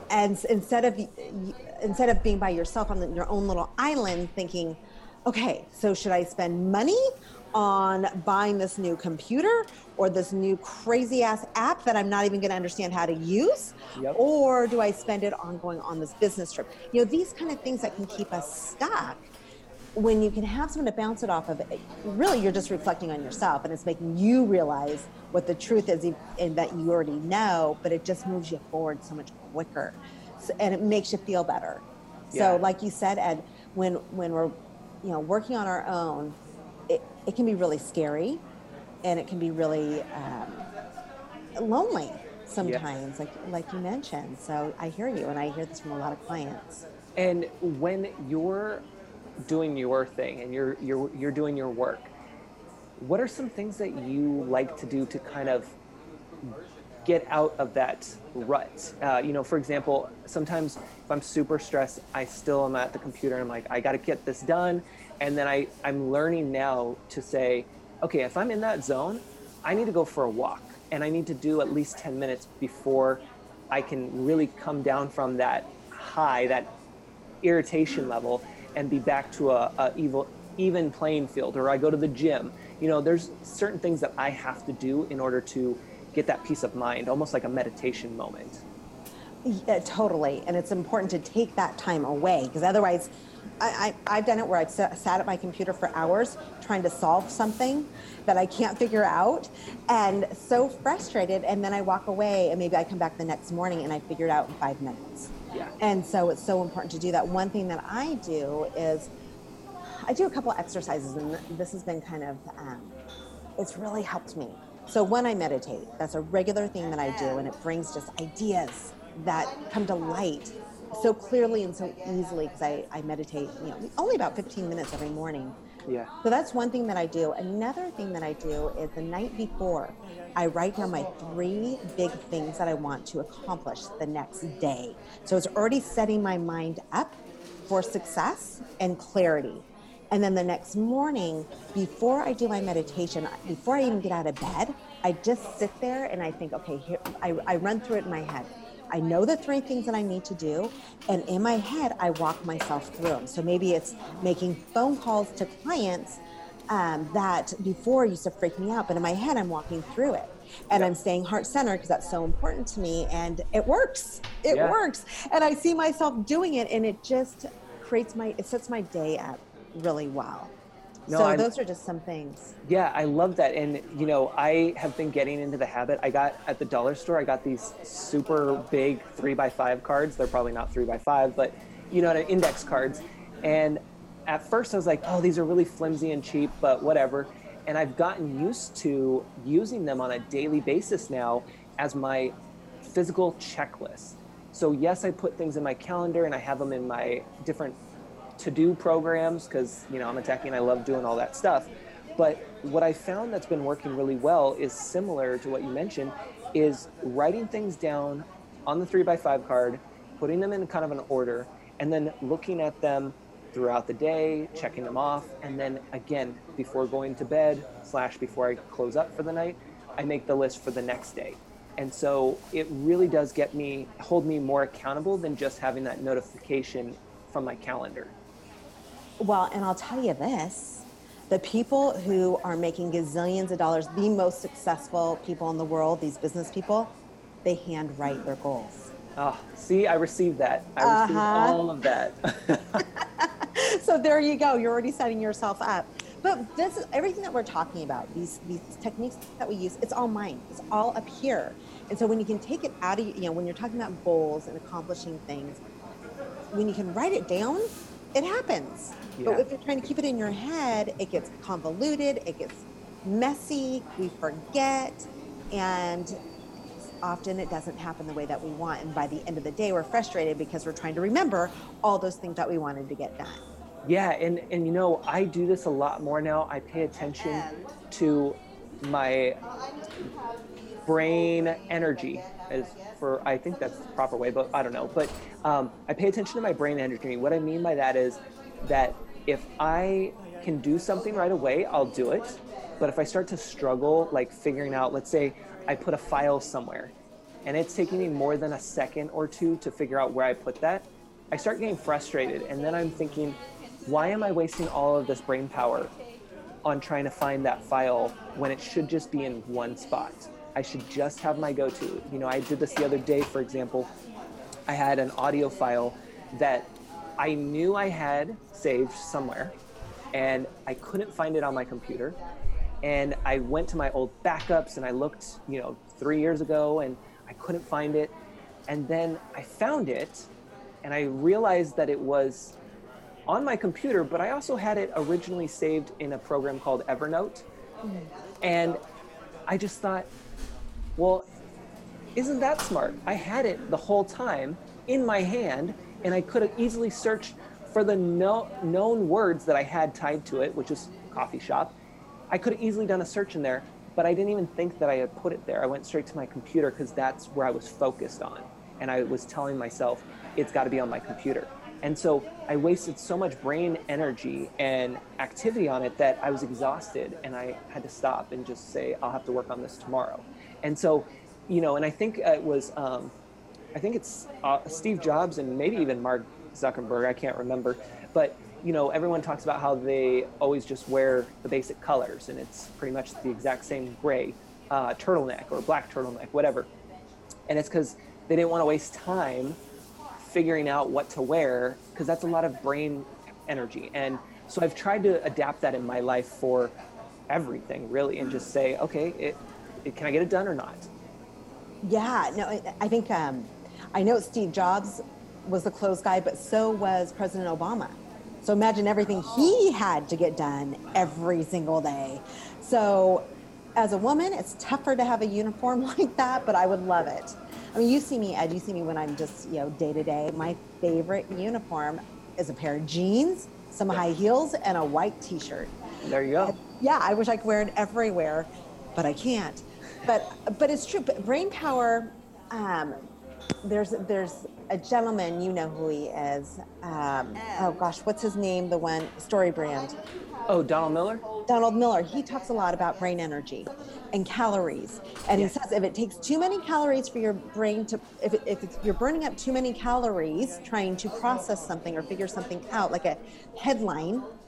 and instead of instead of being by yourself on your own little island thinking okay so should i spend money on buying this new computer or this new crazy ass app that i'm not even going to understand how to use yep. or do i spend it on going on this business trip you know these kind of things that can keep us stuck when you can have someone to bounce it off of really you're just reflecting on yourself and it's making you realize what the truth is and that you already know but it just moves you forward so much quicker so, and it makes you feel better So, like you said, Ed, when when we're you know working on our own, it, it can be really scary, and it can be really um, lonely sometimes, like like you mentioned. So I hear you, and I hear this from a lot of clients. And when you're doing your thing and you're you're you're doing your work, what are some things that you like to do to kind of get out of that rut? Uh, you know, for example, sometimes if I'm super stressed, I still am at the computer and I'm like, I got to get this done. And then I I'm learning now to say, okay, if I'm in that zone, I need to go for a walk and I need to do at least 10 minutes before I can really come down from that high, that irritation level and be back to a, a evil even playing field or i go to the gym you know there's certain things that i have to do in order to get that peace of mind almost like a meditation moment Yeah, totally. And it's important to take that time away because otherwise, I, I, I've done it where I've sa- sat at my computer for hours trying to solve something that I can't figure out and so frustrated. And then I walk away and maybe I come back the next morning and I figure it out in five minutes. yeah And so it's so important to do that. One thing that I do is I do a couple exercises, and this has been kind of, um, it's really helped me. So when I meditate, that's a regular thing that I do, and it brings just ideas that come to light so clearly and so easily because I, I meditate, you know, only about 15 minutes every morning. yeah So that's one thing that I do. Another thing that I do is the night before, I write down my three big things that I want to accomplish the next day. So it's already setting my mind up for success and clarity. And then the next morning, before I do my meditation, before I even get out of bed, I just sit there and I think, okay, here, I, I run through it in my head. I know the three things that I need to do, and in my head, I walk myself through them. So maybe it's making phone calls to clients um, that before used to freak me out, but in my head, I'm walking through it. And I'm staying heart centered because that's so important to me, and it works. It Yeah. works. And I see myself doing it, and it just creates my, it sets my day up really well. No, so I'm- those are just some things. Yeah, I love that. And, you know, I have been getting into the habit. I got at the dollar store, I got these super big three by five cards. They're probably not three by five, but, you know, index cards. And at first I was like, oh, these are really flimsy and cheap, but whatever. And I've gotten used to using them on a daily basis now as my physical checklist. So, yes, I put things in my calendar and I have them in my different to do programs because you know I'm a techie and I love doing all that stuff. But what I found that's been working really well is similar to what you mentioned, is writing things down on the three by five card, putting them in kind of an order, and then looking at them throughout the day, checking them off, and then again before going to bed slash before I close up for the night, I make the list for the next day. And so it really does get me hold me more accountable than just having that notification from my calendar. Well, and I'll tell you this the people who are making gazillions of dollars, the most successful people in the world, these business people, they handwrite their goals. Ah, see, I received that. I received Uh-huh. all of that. so there you go. You're already setting yourself up. But this is everything that we're talking about, these these techniques that we use, it's all mind. It's all up here. And so when you can take it out of you know, when you're talking about goals and accomplishing things, when you can write it down, it happens. Yeah. But if you're trying to keep it in your head, it gets convoluted, it gets messy, we forget, and often it doesn't happen the way that we want. And by the end of the day, we're frustrated because we're trying to remember all those things that we wanted to get done. yeah, and and you know, I do this a lot more now. I pay attention to my brain energy as for I think that's the proper way, but I don't know. But um, I pay attention to my brain energy. What I mean by that is that if I can do something right away, I'll do it. But if I start to struggle, like figuring out, let's say I put a file somewhere and it's taking me more than a second or two to figure out where I put that, I start getting frustrated. And then I'm thinking, why am I wasting all of this brain power on trying to find that file when it should just be in one spot? I should just have my go to. You know, I did this the other day, for example. I had an audio file that I knew I had saved somewhere and I couldn't find it on my computer. And I went to my old backups and I looked, you know, three years ago and I couldn't find it. And then I found it and I realized that it was on my computer, but I also had it originally saved in a program called Evernote. Mm-hmm. And I just thought, well, isn't that smart? I had it the whole time in my hand, and I could have easily searched for the no, known words that I had tied to it, which is coffee shop. I could have easily done a search in there, but I didn't even think that I had put it there. I went straight to my computer because that's where I was focused on. And I was telling myself, it's got to be on my computer. And so I wasted so much brain energy and activity on it that I was exhausted and I had to stop and just say, I'll have to work on this tomorrow. And so, you know, and I think it was, um, I think it's uh, Steve Jobs and maybe even Mark Zuckerberg, I can't remember. But, you know, everyone talks about how they always just wear the basic colors and it's pretty much the exact same gray uh, turtleneck or black turtleneck, whatever. And it's because they didn't want to waste time figuring out what to wear because that's a lot of brain energy. And so I've tried to adapt that in my life for everything really and just say, okay, it, it, can I get it done or not? Yeah, no, I think um, I know Steve Jobs was the clothes guy, but so was President Obama. So imagine everything he had to get done every single day. So as a woman, it's tougher to have a uniform like that, but I would love it. I mean, you see me, Ed, you see me when I'm just, you know, day to day. My favorite uniform is a pair of jeans, some high heels, and a white t shirt. There you go. yeah, I wish I could wear it everywhere, but I can't. But but it's true. But brain power, um, there's there's a gentleman, you know who he is. Um, oh gosh, what's his name? The one story brand. Oh, Donald Miller? Donald Miller. He talks a lot about brain energy and calories. And he says if it takes too many calories for your brain to, if, it, if you're burning up too many calories trying to process something or figure something out, like a headline,